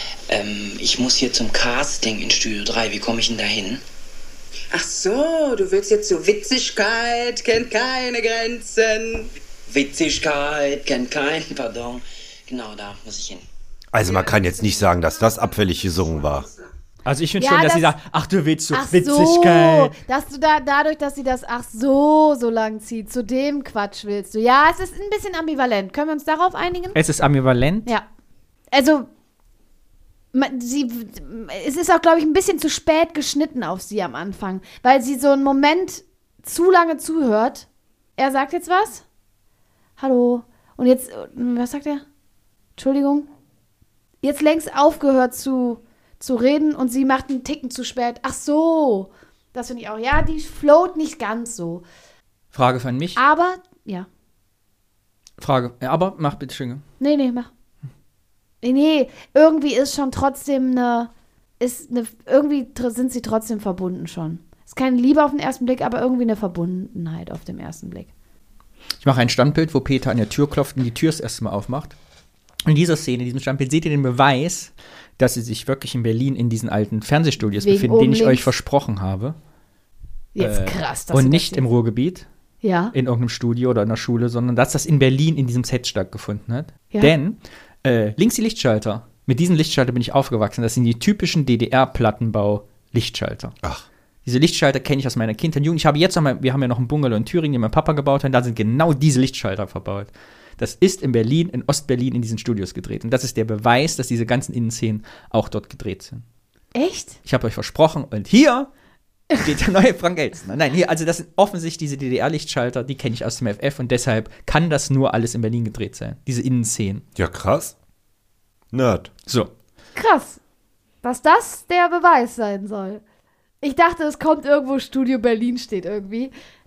Ähm, ich muss hier zum Casting in Studio 3. Wie komme ich denn da hin? Ach so, du willst jetzt so Witzigkeit, kennt keine Grenzen. Witzigkeit, kennt keinen, pardon. Genau, da muss ich hin. Also man kann jetzt nicht sagen, dass das abfällig gesungen war. Also ich finde Ja, schon, dass das- sie sagt, ach du willst so Ach so, Witzigkeit. dass du da dadurch, dass sie das ach so so lang zieht, zu dem Quatsch willst du. Ja, es ist ein bisschen ambivalent. Können wir uns darauf einigen? Es ist ambivalent. Ja. Also ma- sie es ist auch glaube ich ein bisschen zu spät geschnitten auf sie am Anfang, weil sie so einen Moment zu lange zuhört. Er sagt jetzt was? Hallo. Und jetzt äh, was sagt er? Entschuldigung. Jetzt längst aufgehört zu zu reden und sie macht einen Ticken zu spät. Ach so. Das finde ich auch. Ja, die float nicht ganz so, Frage von mich. aber ja. Frage. Ja, aber mach bitte schön. Nee, nee, mach. Nee, nee, irgendwie ist schon trotzdem eine. Ist eine irgendwie tr- sind sie trotzdem verbunden schon. Ist keine Liebe auf den ersten Blick, aber irgendwie eine Verbundenheit auf dem ersten Blick. Ich mache ein Standbild, wo Peter an der Tür klopft und die Tür das erste Mal aufmacht. In dieser Szene, in diesem Standbild, seht ihr den Beweis, dass sie sich wirklich in Berlin in diesen alten Fernsehstudios Wegen befinden, oben den ich links. euch versprochen habe. Jetzt Äh, krass. dass Und sie nicht das im sehen. Ruhrgebiet, Ja. in irgendeinem Studio oder in der Schule, sondern dass das in Berlin in diesem Set stattgefunden hat. Ja. Denn äh, links die Lichtschalter. Mit diesen Lichtschalter bin ich aufgewachsen. Das sind die typischen DDR-Plattenbau-Lichtschalter. Ach. Diese Lichtschalter kenne ich aus meiner Kindheit und Jugend. Ich habe jetzt noch mal, wir haben ja noch einen Bungalow in Thüringen, den mein Papa gebaut hat. Da sind genau diese Lichtschalter verbaut. Das ist in Berlin, in Ostberlin, in diesen Studios gedreht. Und das ist der Beweis, dass diese ganzen Innenszenen auch dort gedreht sind. Echt? Ich habe euch versprochen. Und hier steht der neue Frank Elstner. Nein, hier, also das sind offensichtlich diese DDR-Lichtschalter, die kenne ich aus dem FF und deshalb kann das nur alles in Berlin gedreht sein. Diese Innenszenen. Ja, krass. Nerd. So. Krass. Dass das der Beweis sein soll. Ich dachte, es kommt irgendwo Studio Berlin steht irgendwie.